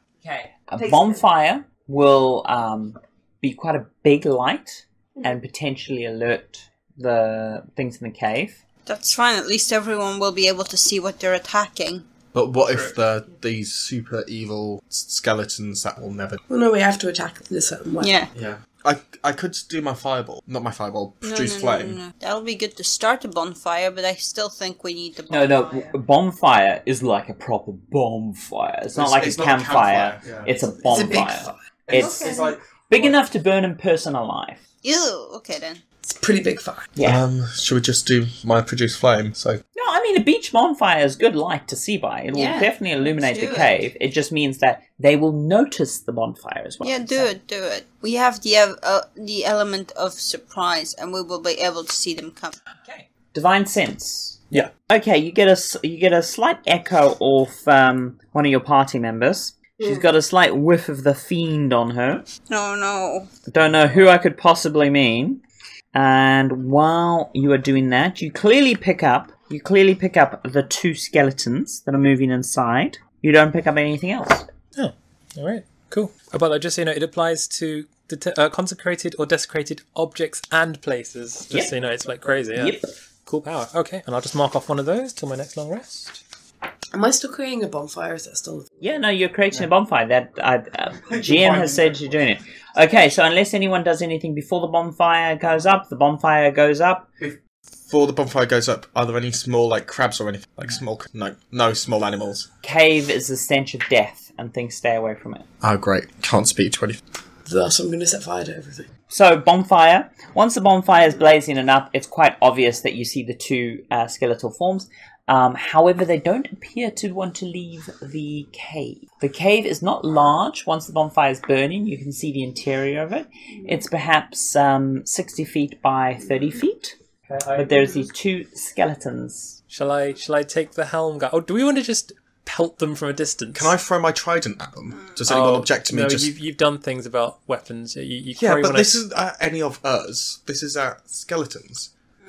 Okay. A bonfire will um, be quite a big light Mm-hmm. and potentially alert the things in the cave. That's fine, at least everyone will be able to see what they're attacking. But what if the these super evil s- skeletons that will never? Well, no, we have to attack in a certain way. Yeah. Yeah, I I could do my fireball, not my fireball, produce flame. That'll be good to start a bonfire, but I still think we need the No, bonfire. no, a bonfire is like a proper bonfire. It's not It's- like it's a not a campfire. campfire, yeah. It's a It's a bonfire. big fire. It's It's like big enough to burn a person alive. Ew, okay then. It's a pretty big fire. Yeah. um, should we just do my produce flame? So no, I mean, a beach bonfire is good light to see by. It will Yeah. definitely illuminate do the it. cave. It just means that they will notice the bonfire as well. Yeah, do So- it, do it. We have the ev- uh, the element of surprise, and we will be able to see them come. Divine sense. Yeah. Okay, you get a s- you get a slight echo of um, one of your party members. She's got a slight whiff of the fiend on her. No, no. Don't know who I could possibly mean. And while you are doing that, you clearly pick up you clearly pick up the two skeletons that are moving inside. You don't pick up anything else. Oh, all right, cool. Uh, But I just so you know, it applies to det- uh, consecrated or desecrated objects and places. Just so you know, it's like crazy. Yeah. Yep. Cool power. Okay, and I'll just mark off one of those till my next long rest. Am I still creating a bonfire? Is that still Yeah, no, you're creating a bonfire. That I, uh, GM has said you're doing it. Okay, so unless anyone does anything before the bonfire goes up, the bonfire goes up. Before the bonfire goes up, are there any small like crabs or anything? Like small? No, no small animals. Cave is the stench of death, and things stay away from it. Oh, great! Can't speak to anything. thus? I'm going to set fire to everything. So bonfire. Once the bonfire is blazing and up, it's quite obvious that you see the two uh, skeletal forms. Um, however, they don't appear to want to leave the cave. The cave is not large. Once the bonfire is burning, you can see the interior of it. It's perhaps um, sixty feet by thirty feet. But there's these two skeletons. Shall I? Shall I take the helm guy? Oh, do we want to just pelt them from a distance? Oh, Can I throw my trident at them? Does anyone object to me? No, just you've, you've done things about weapons. You, you yeah, probably but wanna this isn't at any of us. This is at skeletons.